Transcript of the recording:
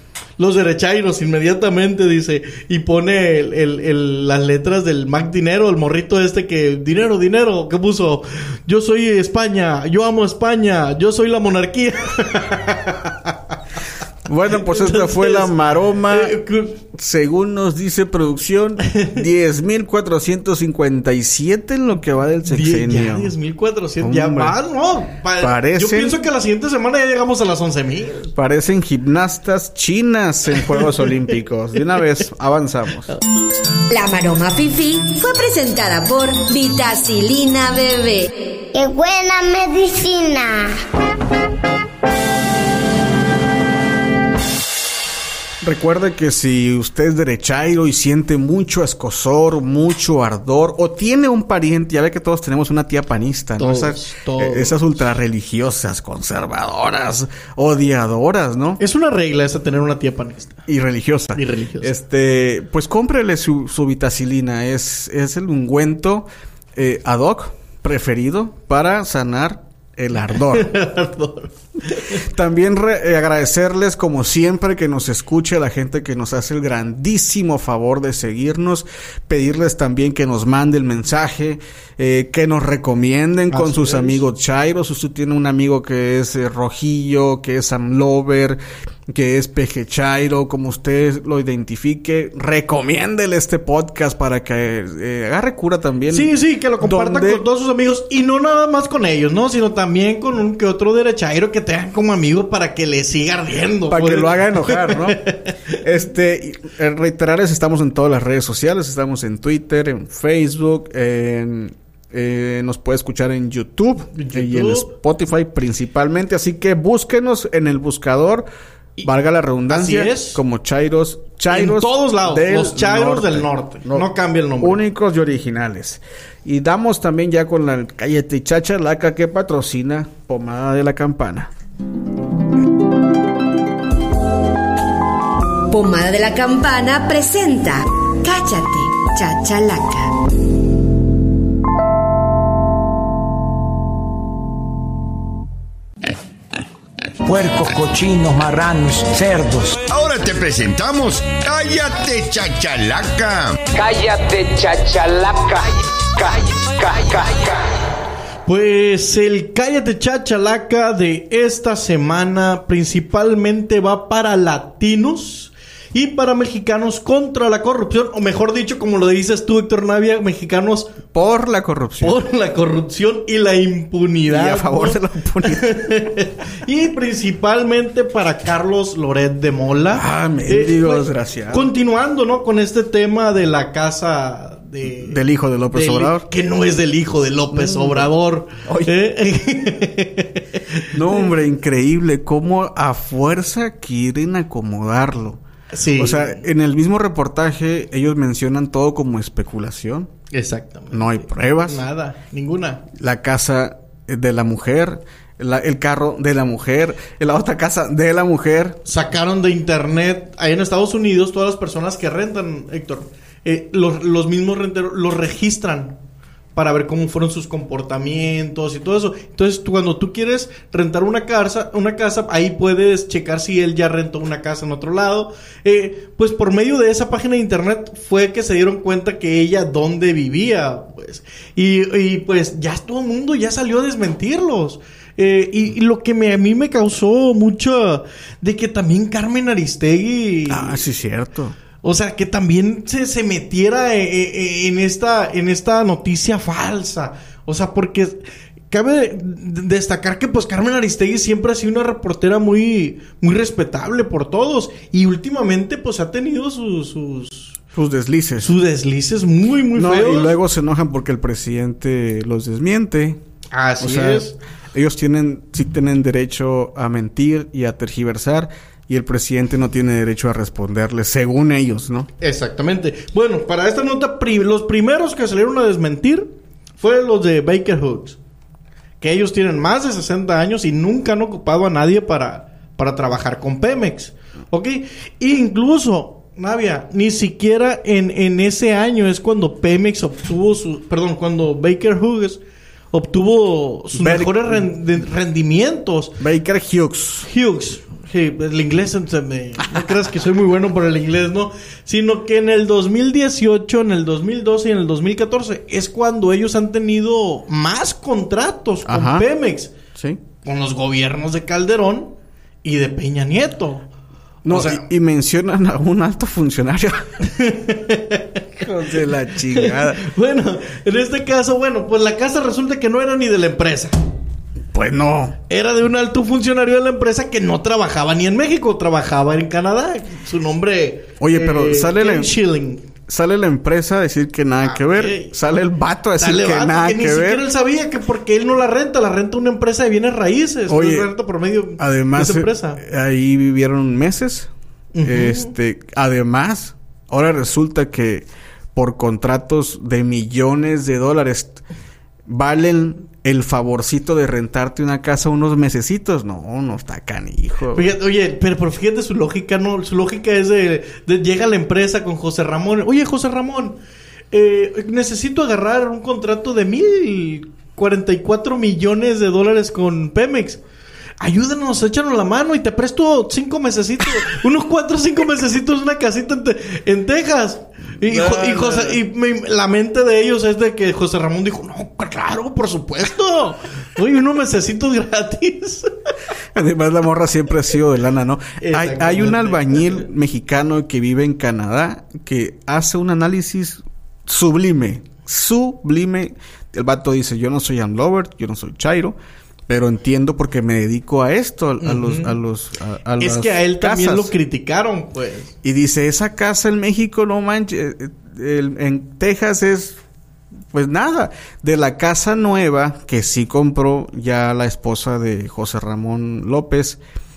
Los derechairos inmediatamente dice y pone el- el- las letras del Mac Dinero, el morrito este que dinero, dinero, que puso yo soy España, yo amo España, yo soy la monarquía. Bueno, pues esta fue la maroma. eh, Según nos dice producción, 10.457 en lo que va del sexenio. Ya 10.400. Ya va, no. pa- Parecen- Yo pienso que la siguiente semana ya llegamos a las 11.000. Parecen gimnastas chinas en Juegos Olímpicos. De una vez, avanzamos. La Maroma Fifi fue presentada por Vitacilina Bebé. ¡Qué buena medicina! Recuerde que si usted es derechairo y siente mucho escosor, mucho ardor, o tiene un pariente, ya ve que todos tenemos una tía panista, ¿no? Todos, esas, todos. eh, esas ultrarreligiosas, conservadoras, odiadoras, ¿no? Es una regla esa tener una tía panista. Y religiosa. Y religiosa. Este, pues cómprele su, su vitacilina. Es, es el ungüento eh, ad hoc preferido para sanar el ardor. También re- eh, agradecerles como siempre que nos escuche la gente que nos hace el grandísimo favor de seguirnos, pedirles también que nos mande el mensaje, eh, que nos recomienden con sus es. amigos chairos. Usted tiene un amigo que es eh, rojillo, que es amlover, que es peje chairo, como usted lo identifique, recomiéndele este podcast para que eh, agarre cura también. Sí, sí, que lo compartan Donde- con todos sus amigos. Y no nada más con ellos, ¿no? Sino también con un que otro derechairo que tengan como amigo para que le siga ardiendo. Para que lo haga enojar, ¿no? Este, reiterarles, estamos en todas las redes sociales, estamos en Twitter, en Facebook, en, eh, nos puede escuchar en YouTube, En y en. Spotify principalmente, así que búsquenos en el buscador, valga la redundancia, Así es. como Chairos, Chairos En todos lados, los Chairos del norte. No cambia el nombre. Únicos y originales. Y damos también ya con la Cállate Chachalaca que patrocina Pomada de la Campana. Pomada de la Campana presenta Cállate, Chachalaca. Puercos, cochinos, marranos, cerdos. Ahora te presentamos Cállate Chachalaca. Cállate, chachalaca. Ca, ca, ca, ca. Pues el Cállate Chachalaca de esta semana principalmente va para latinos y para mexicanos contra la corrupción, o mejor dicho, como lo dices tú, Héctor Navia, mexicanos Por la corrupción. por la corrupción y la y impunidad. a favor ¿no? de la impunidad. y principalmente para Carlos Loret de Mola. Ah, mendigo pues, desgraciado. Continuando, ¿no? Con este tema de la casa de... Del hijo de López del- Obrador. Que no es del hijo de López Obrador. Oye. ¿Eh? No, hombre, increíble cómo a fuerza quieren acomodarlo. Sí. O sea, en el mismo reportaje ellos mencionan todo como especulación. Exactamente. No hay pruebas. Nada, ninguna. La casa de la mujer, la- el carro de la mujer, la otra casa de la mujer. Sacaron de internet, ahí en Estados Unidos, todas las personas que rentan, Héctor, eh, los, los mismos renteros los registran para ver cómo fueron sus comportamientos y todo eso. Entonces, cuando tú quieres rentar una casa, una casa, ahí puedes checar si él ya rentó una casa en otro lado. Eh, pues por medio de esa página de internet fue que se dieron cuenta que ella dónde vivía, pues. Y, y, pues ya todo el mundo ya salió a desmentirlos. Eh, y, y lo que me, a mí me causó mucho de que también Carmen Aristegui Ah, sí, cierto. O sea, que también se, se metiera eh, eh, en, esta, en esta noticia falsa. O sea, porque cabe de- de- destacar que pues Carmen Aristegui siempre ha sido una reportera muy, muy respetable por todos. Y últimamente pues ha tenido sus, sus, Sus deslices. sus deslices muy, muy no, feos. y luego se enojan porque el presidente los desmiente. Así o sea, es. ellos tienen, sí tienen derecho a mentir y a tergiversar. Y el presidente no tiene derecho a responderles, según ellos, ¿no? Exactamente. Bueno, para esta nota, los primeros que salieron a desmentir fueron los de Baker Hughes. Que ellos tienen más de 60 años y nunca han ocupado a nadie para, para trabajar con Pemex. ¿Ok? E incluso, Navia, ni siquiera en, en ese año es cuando Pemex obtuvo su... Perdón, cuando Baker Hughes obtuvo sus mejores rendimientos. Baker Hughes. Hughes. Sí, el inglés se me... No creas que soy muy bueno por el inglés, ¿no? Sino que en el 2018, en el 2012 y en el 2014 es cuando ellos han tenido más contratos con Ajá. Pemex. ¿Sí? Con los gobiernos de Calderón y de Peña Nieto. No, O sea- y, y mencionan a un alto funcionario. De la chingada. Bueno, en este caso, bueno, pues la casa resulta que no era ni de la empresa. Pues no. Era de un alto funcionario de la empresa que no trabajaba ni en México, trabajaba en Canadá. Su nombre... Oye, pero sale la- Ken Schilling. Sale la empresa a decir que nada que ver. ok. Sale el vato a decir que vato, nada que que, ni siquiera ver. él sabía que porque él no la renta, la renta una empresa de bienes raíces. Oye, no renta por medio Además, de esa eh, empresa. ahí vivieron meses. Este, además, ahora resulta que por contratos de millones de dólares valen el favorcito de rentarte una casa unos mesecitos. No, no está canijo. Fíjate, oye, pero, pero fíjate su lógica, ¿no? Su lógica es de, llega la empresa con José Ramón. Oye, José Ramón, eh, necesito agarrar un contrato de mil cuarenta y cuatro millones de dólares con Pemex. Ayúdanos, échanos la mano y te presto cinco mesecitos, unos cuatro o cinco mesecitos, una casita en Texas. Y, No, José- no. y me- la mente de ellos es de que José Ramón dijo, no, claro, por supuesto. Oye, unos mesecitos gratis. Además, la morra siempre ha sido de lana, ¿no? Hay, hay un albañil mexicano que vive en Canadá que hace un análisis sublime. Sublime. El vato dice, yo no soy Lover, yo no soy Chairo, pero entiendo porque me dedico a esto, a, a los... A los a, a es las que a él también casas". lo criticaron, pues. Y dice, esa casa en México, no manches, eh, el- en Texas es, pues nada, de la casa nueva que sí compró ya la esposa de José Ramón López,